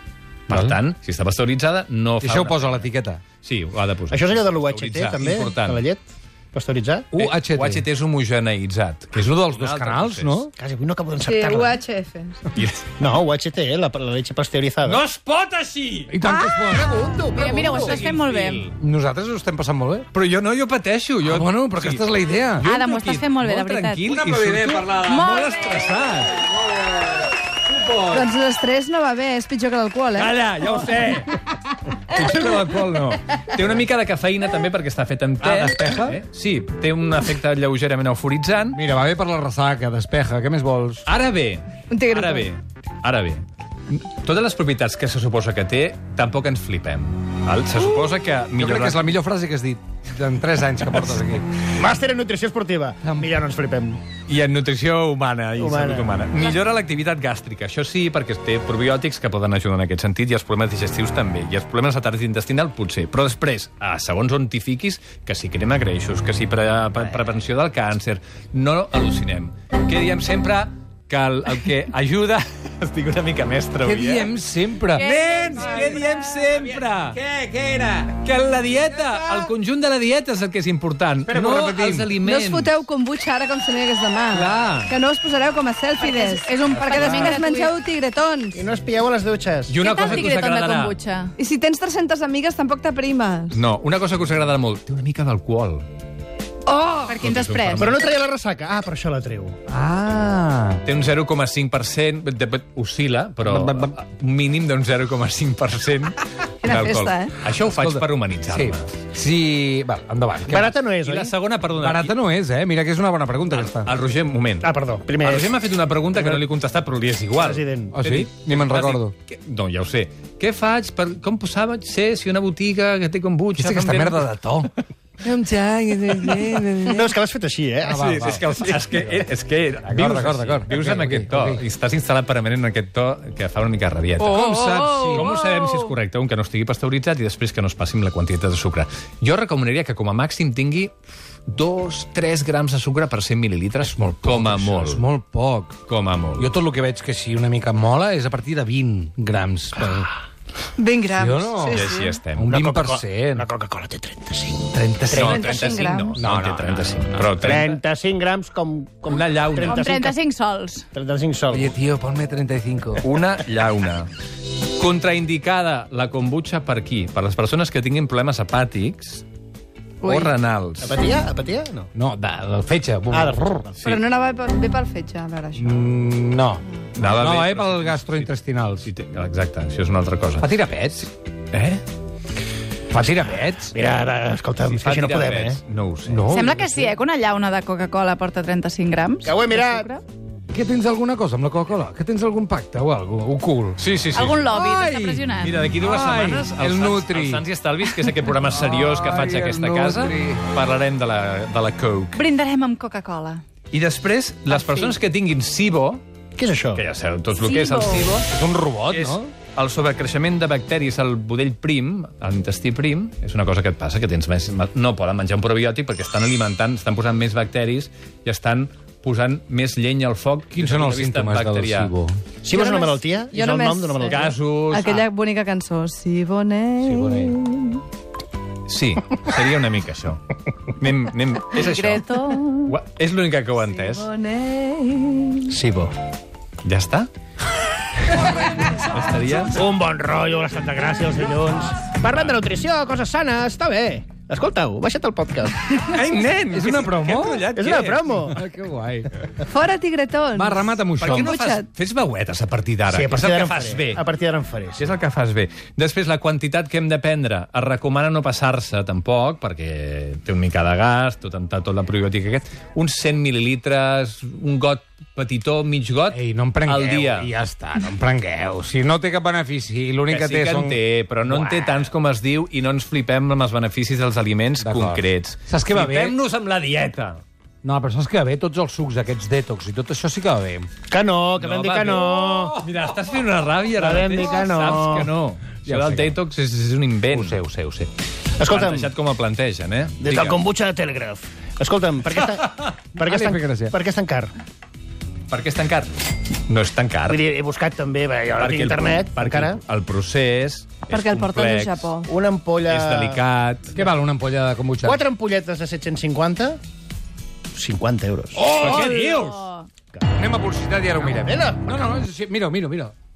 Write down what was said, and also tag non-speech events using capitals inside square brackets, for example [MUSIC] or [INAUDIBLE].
Per Val. tant, si està pasteuritzada, no I fa... això ho una- posa a l'etiqueta. Sí, ho ha de posar. Això és allò de l'UHT, Pasteuritzar, també? Important. De la llet? Pasteuritzar? Eh, UHT. UHT és homogeneïtzat. Que és lo dels Un dos altre canals, procés. no? Quasi, avui no acabo Sí, d'encertar-la. UHF. No, UHT, eh, la, la leche pasteurizada. No es pot així! I tant que es Ah! pot. Pregunto, Mira, mira, ho estàs fent molt bé. Nosaltres ho estem passant molt bé. Però jo no, jo pateixo. Jo... Ah, bueno, però aquesta és la idea. Adam, ho Jo entro Ah, doncs estàs aquí fent molt bé, de veritat. tranquil Un i aplaudiment surto per l'Adam. Molt Molt bé. estressat. Doncs l'estrès no va bé, és pitjor que l'alcohol, eh? Calla, ja ho sé. Potser que l'alcohol no. Té una mica de cafeïna també perquè està fet amb te. Ah, despeja? Eh? Sí, té un efecte lleugerament euforitzant. Mira, va bé per la ressaca, despeja, què més vols? Ara bé, Un tigre ara tot. bé, ara bé. Totes les propietats que se suposa que té, tampoc ens flipem. Val? Se suposa que Jo crec millora... que és la millor frase que has dit en 3 anys que portes aquí. Màster en nutrició esportiva. Mira, no ens flipem. I en nutrició humana i Humana. salut humana. Millora l'activitat gàstrica, això sí, perquè té probiòtics que poden ajudar en aquest sentit, i els problemes digestius també, i els problemes de intestinal potser. Però després, a segons on t'hi fiquis, que si crema greixos, que si pre pre prevenció del càncer, no al·lucinem. Què diem sempre? Que el, el que ajuda... [LAUGHS] Estic una mica mestre, Què avui, eh? diem sempre? Nens, què diem sempre? Què, què era? Que la dieta, el conjunt de la dieta és el que és important, Espera, que no ho repetim. els No aliments. us foteu kombucha ara com si no hi hagués demà. Clar. Que no us posareu com a selfies. és- és un Perquè perfecte. després mengeu tigretons. I no es pilleu a les dutxes. I una Què cosa tal que us tigretón de agradarà... kombucha? I si tens 300 amigues, tampoc t'aprimes. No, una cosa que us agradarà molt. Té una mica d'alcohol. Oh! Per quins després? Però no traia la ressaca. Ah, per això la treu. Ah, Té un 0,5%, de- de- oscil·la, però eh, un mínim d'un 0,5% Quina d'alcohol. festa, eh? Això ho faig Escolta, per sí. humanitzar-me. Sí, val, endavant. Què Barata no és, I oi? la segona, perdona. Barata no és, eh? Mira que és una bona pregunta, El, aquesta. el Roger, un moment. Ah, perdó. Primer El és... Roger m'ha fet una pregunta que no li he contestat, però li és igual. President. Ah, sí? Ni me'n M'has dit, recordo. "Què- No, ja ho sé. Què faig? Per, com posava ser si una botiga que té kombucha... Aquesta, aquesta com ven- merda de to. No, és que l'has fet així, eh? Ah, va, Sí, va. és que, és que, eh, és que D'acord, vius, d'acord, així, d'acord. vius Ok, en ok, aquest to. ok. Oh, I estàs instal·lat permanent en aquest to que fa una mica de rabieta. Com saps si... Com ho sabem si és correcte? Un, que no estigui pasteuritzat i després que no es passi amb la quantitat de sucre. Jo recomanaria que com a màxim tingui 2-3 grams de sucre per 100 mil·lilitres, com a És molt. molt poc. Com a molt. Jo tot el que veig que si una mica mola és a partir de 20 grams. Per... 20 grams. Sí o no? I així estem. Un La 20%. Coca-Cola té 35. 35. 35 No, 35 no. grams. No, té 35. Però 30... 35 grams com... com Una llauna. Com 35 sols. 35 sols. Oye, tío, ponme 35. Una llauna. Contraindicada la kombucha per qui? Per les persones que tinguin problemes hepàtics Ui. o renals. Apatia? Apatia? No. No, de, del fetge. Ah, de... Sí. Però no anava bé pel fetge, a veure això. Mm, no. Anava no, bé, eh, però pel gastrointestinal. Sí, té. Exacte, això és una altra cosa. Fa tirapets? Eh? Fa tirapets? Mira, ara, escolta'm, és que així no podem, eh? No ho sé. No. Sembla que sí, eh, que una llauna de Coca-Cola porta 35 grams. Que ho he mirat. de sucre. Que tens alguna cosa amb la Coca-Cola? Que tens algun pacte o alguna cosa? Ocult? Sí, sí, sí. Algun lobby t'està Ai! pressionant. Mira, d'aquí dues Ai, setmanes, el Sants- Nutri. el Sants i Estalvis, que és aquest programa seriós que faig Ai, a aquesta el Nutri. casa, parlarem de la, de la Coke. Brindarem amb Coca-Cola. I després, les persones que tinguin SIBO, Què és això? que ja sabeu tot el que és el SIBO, És un robot, és no? el sobrecreixement de bacteris al budell prim, a l'intestí prim, és una cosa que et passa, que tens més... No poden menjar un probiòtic perquè estan alimentant, estan posant més bacteris i estan posant més llenya al foc. Quins són els des del punt símptomes de del vista SIBO? Si vols una malaltia, és el nom d'una malaltia. Gasos... Ah. Aquella bonica cançó, Si bonet... Sí, bueno, eh. Sí, seria una mica això. Anem, anem. És això. Greto, Ua, És l'única que ho he entès. bonet... Sí, bo. Ja està? Estaria... Ah. Un bon rotllo, la Santa Gràcia, els dilluns. Parlem de nutrició, coses sanes, està bé. Escolta-ho, baixa't el podcast. Ai, nen! És una promo? És una promo. Ah, que guai. Fora, tigretons! Va, remata amb Per això. què no fas... Butxa't. Fes veuetes a partir d'ara, Sí, a que és partir el d'ara que en fas faré. bé. A partir d'ara en faré. És el que fas bé. Després, la quantitat que hem de prendre. Es recomana no passar-se, tampoc, perquè té una mica de gas, tot amb tot la probiòtica aquest. Uns 100 mil·lilitres, un got petitó, mig got, Ei, no em prengueu, al dia. i ja està, no em prengueu. Si no té cap benefici, i l'únic Que que, sí que té en són... té, però no en té Uah. tants com es diu i no ens flipem amb els beneficis dels aliments D'acord. concrets. Saps què va bé? Flipem-nos amb la dieta. No, però saps que va bé? Tots els sucs, aquests detox i tot això sí que va bé. Que no, que no, No, vam dir va que bé. no. Mira, estàs fent una ràbia ara Podem mateix. dir que no. Saps que no. Ja Ja ho Això sé del que no. detox és, és un invent. Ho sé, ho sé, ho sé. Escolta'm, Plantejat com el plantegen, eh? des del Digue'm, kombucha de Telegraph. Escolta'm, per què és tan, per què és Ara li fa gràcia. tan, per què és tan car? Per què és tan car? No és tan car. Vull dir, he buscat també, bé, jo no Perquè tinc internet, el, perquè encara. el- el procés Perquè és el porten al complex, Japó. Una ampolla... És delicat. Què val una ampolla de kombucha? Quatre ampolletes de 750, 50 euros. Oh, què dius? Que- Anem a publicitat i ara ho mirem. Nena. No, no, no, sí, mira-ho, mira-ho, mira-ho.